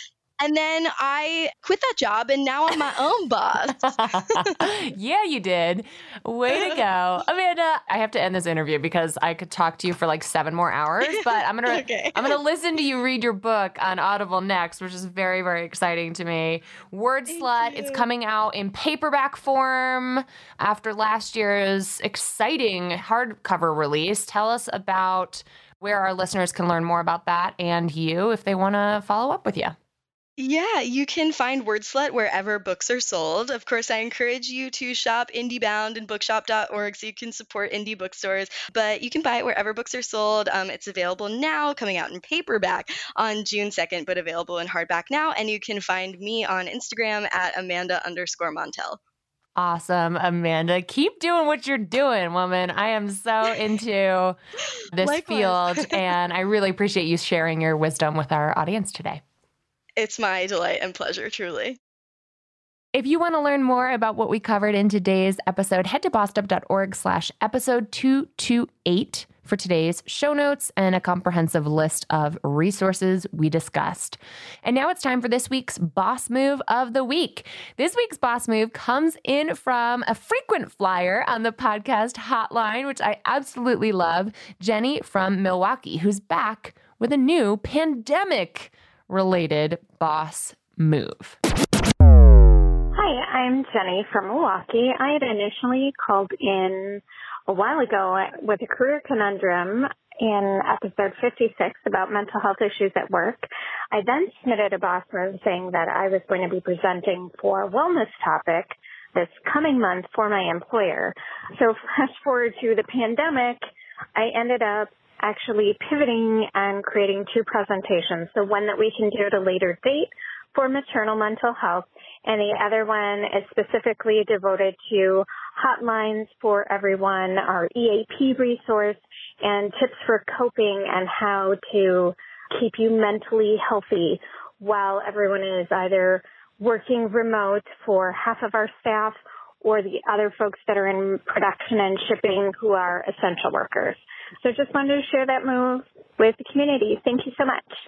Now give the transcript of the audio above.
And then I quit that job and now I'm my own boss. yeah, you did. Way to go. Amanda, I have to end this interview because I could talk to you for like seven more hours, but I'm gonna okay. I'm gonna listen to you read your book on Audible next, which is very, very exciting to me. Word Thank Slut, you. it's coming out in paperback form after last year's exciting hardcover release. Tell us about where our listeners can learn more about that and you if they want to follow up with you. Yeah, you can find Wordslut wherever books are sold. Of course, I encourage you to shop IndieBound and bookshop.org so you can support indie bookstores, but you can buy it wherever books are sold. Um, it's available now, coming out in paperback on June 2nd, but available in hardback now. And you can find me on Instagram at Amanda underscore Montell. Awesome, Amanda. Keep doing what you're doing, woman. I am so into this field, and I really appreciate you sharing your wisdom with our audience today. It's my delight and pleasure, truly. If you want to learn more about what we covered in today's episode, head to bossedup.org slash episode 228 for today's show notes and a comprehensive list of resources we discussed. And now it's time for this week's boss move of the week. This week's boss move comes in from a frequent flyer on the podcast hotline, which I absolutely love, Jenny from Milwaukee, who's back with a new pandemic related boss move. Hi, I'm Jenny from Milwaukee. I had initially called in a while ago with a career conundrum in episode 56 about mental health issues at work. I then submitted a boss move saying that I was going to be presenting for a wellness topic this coming month for my employer. So fast forward to the pandemic, I ended up actually pivoting and creating two presentations. So one that we can do at a later date for maternal mental health, and the other one is specifically devoted to hotlines for everyone, our EAP resource, and tips for coping and how to keep you mentally healthy while everyone is either working remote for half of our staff or the other folks that are in production and shipping who are essential workers. So just wanted to share that move with the community. Thank you so much.